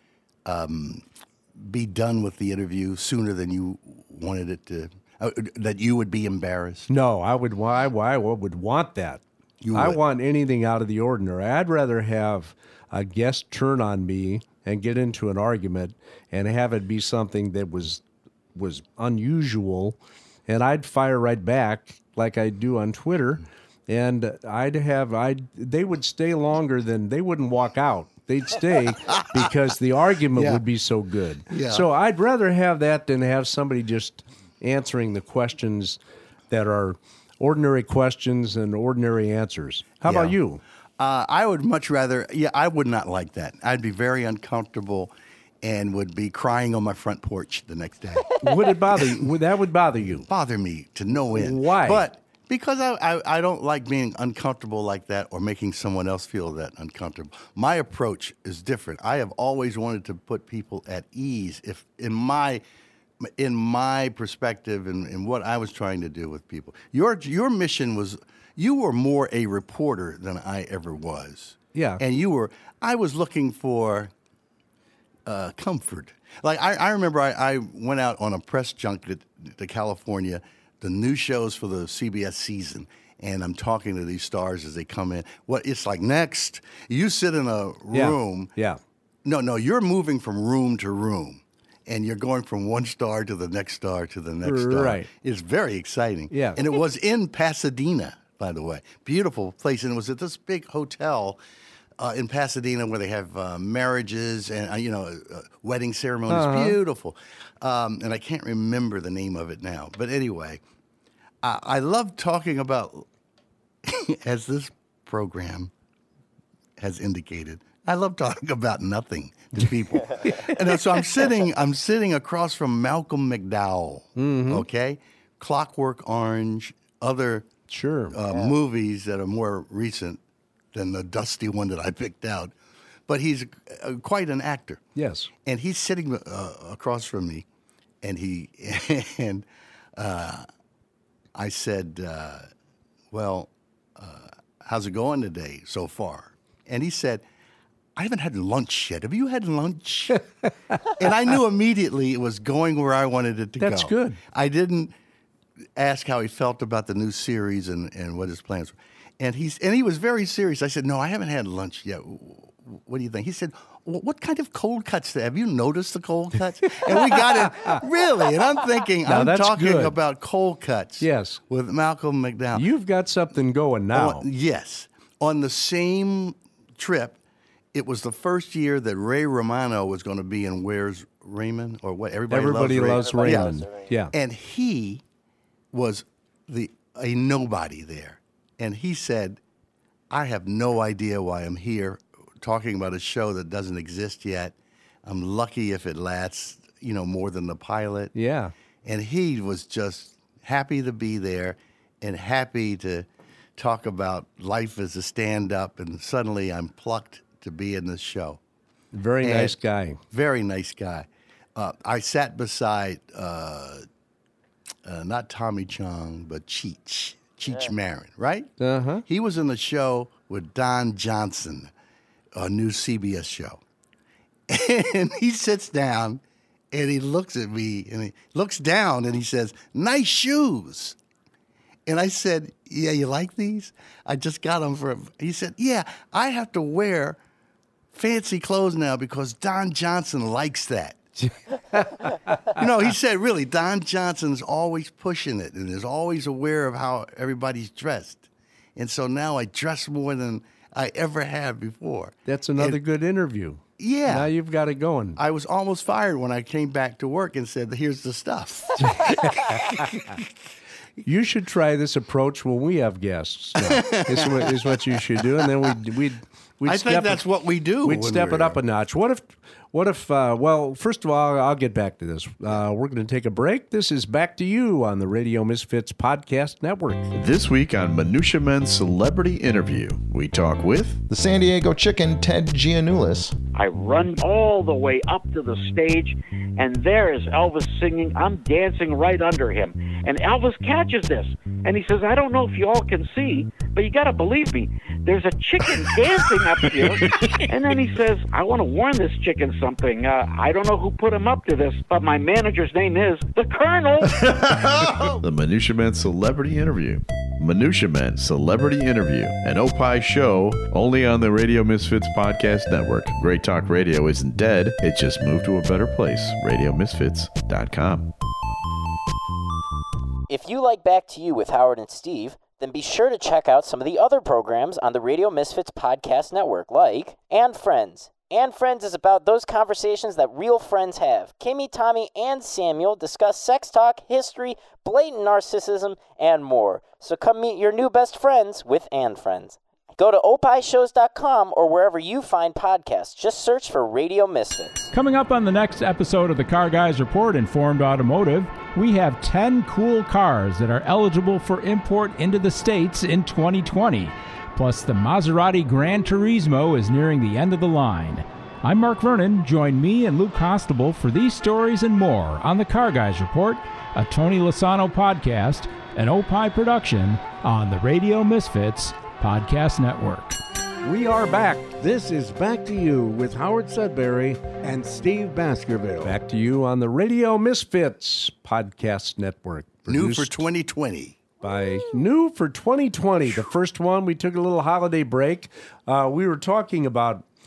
um, be done with the interview sooner than you wanted it to? Uh, that you would be embarrassed. No, I would. wa- I, wa- I would want that. You I would. want anything out of the ordinary. I'd rather have a guest turn on me and get into an argument and have it be something that was was unusual, and I'd fire right back like I do on Twitter, and I'd have I they would stay longer than they wouldn't walk out. They'd stay because the argument Yeah. would be so good. Yeah. So I'd rather have that than have somebody just answering the questions that are ordinary questions and ordinary answers. How about Yeah. you? Uh, I would much rather. Yeah, I would not like that. I'd be very uncomfortable, and would be crying on my front porch the next day. Would it bother you? Would, that would bother you. bother me to no end. Why? But because I, I, I don't like being uncomfortable like that or making someone else feel that uncomfortable. My approach is different. I have always wanted to put people at ease. If in my in my perspective and, and what I was trying to do with people, your your mission was you were more a reporter than I ever was. Yeah. and you were I was looking for uh, comfort. Like I, I remember I, I went out on a press junket to California, the new shows for the CBS season, and I'm talking to these stars as they come in. What it's like next, you sit in a Yeah. room. Yeah. No, no, you're moving from room to room. and you're going from one star to the next star to the next star. Right. It's very exciting. Yeah. And it was in Pasadena, by the way. Beautiful place. And it was at this big hotel uh, in Pasadena where they have uh, marriages and, uh, you know, uh, wedding ceremonies. Uh-huh. Beautiful. Um, and I can't remember the name of it now. But anyway, I, I love talking about, as this program has indicated. I love talking about nothing to people. and so I'm sitting, I'm sitting across from Malcolm McDowell, okay? Clockwork Orange, other Sure. uh, movies that are more recent than the dusty one that I picked out. But he's uh, quite an actor yes. and he's sitting uh, across from me, and he and uh, I said, uh, "Well, uh, how's it going today so far?" And he said, "I haven't had lunch yet. Have you had lunch?" and I knew immediately it was going where I wanted it to That's go. good. I didn't ask how he felt about the new series and, and what his plans were. And he's and he was very serious. I said, "No, I haven't had lunch yet. What do you think?" He said, "Wh- "What kind of cold cuts? Have you noticed the cold cuts?" and we got it really. And I'm thinking, Now I'm that's talking good. about cold cuts. Yes. with Malcolm McDowell. You've got something going now. On- yes. On the same trip, it was the first year that Ray Romano was going to be in Where's Raymond or what? Everybody, Everybody Ray- loves uh, Yeah. Raymond. Yeah. And he was the a nobody there. And he said, I have no idea why I'm here talking about a show that doesn't exist yet. I'm lucky if it lasts, you know, more than the pilot Yeah. and he was just happy to be there and happy to talk about life as a stand up and suddenly I'm plucked to be in this show. Very And- nice guy. Very nice guy. Uh, I sat beside uh, uh, not Tommy Chong, but Cheech, Cheech Marin, right? Uh-huh. He was in the show with Don Johnson, a new CBS show. And he sits down and he looks at me and he looks down and he says, Nice shoes. And I said, Yeah, you like these? I just got them for. He said, Yeah, I have to wear fancy clothes now because Don Johnson likes that. you know, he said, really, Don Johnson's always pushing it and is always aware of how everybody's dressed. And so now I dress more than I ever have before. That's another And- good interview. Yeah. Now you've got it going. I was almost fired when I came back to work and said, here's the stuff. You should try this approach when we have guests. Now, is, what, is what you should do, and then we we we. I think that's what we do. We'd when step it we're- up a notch. What if, what if, uh, well, first of all, I'll get back to this. Uh, we're going to take a break. This is Back to You on the Radio Misfits Podcast Network. This week on Minutia Men's Celebrity Interview, we talk with The San Diego chicken, Ted Gianulis. I run all the way up to the stage, and there is Elvis singing. I'm dancing right under him. And Elvis catches this, and he says, I don't know if you all can see, but you got to believe me. There's a chicken dancing up here. And then he says, I want to warn this chicken something. Uh, I don't know who put him up to this, but my manager's name is the Colonel. the Minutia Men Celebrity Interview. Minutia Men Celebrity Interview, an Opie show only on the Radio Misfits Podcast Network. Great Talk Radio isn't dead, it just moved to a better place. RadioMisfits.com. If you like Back to You with Howard and Steve, then be sure to check out some of the other programs on the Radio Misfits Podcast Network, like And Friends. And Friends is about those conversations that real friends have. Kimmy, Tommy, and Samuel discuss sex talk, history, blatant narcissism, and more. So come meet your new best friends with And Friends. Go to opishows.com or wherever you find podcasts. Just search for Radio Misfits. Coming up on the next episode of the Car Guys Report Informed Automotive, we have 10 cool cars that are eligible for import into the States in 2020. Plus, the Maserati Gran Turismo is nearing the end of the line. I'm Mark Vernon. Join me and Luke Constable for these stories and more on the Car Guys Report, a Tony Lasano podcast, an Opie production on the Radio Misfits Podcast Network. We are back. This is Back to You with Howard Sudbury and Steve Baskerville. Back to you on the Radio Misfits Podcast Network. New for Produced 2020. by new for 2020. The first one, we took a little holiday break. Uh, we were talking about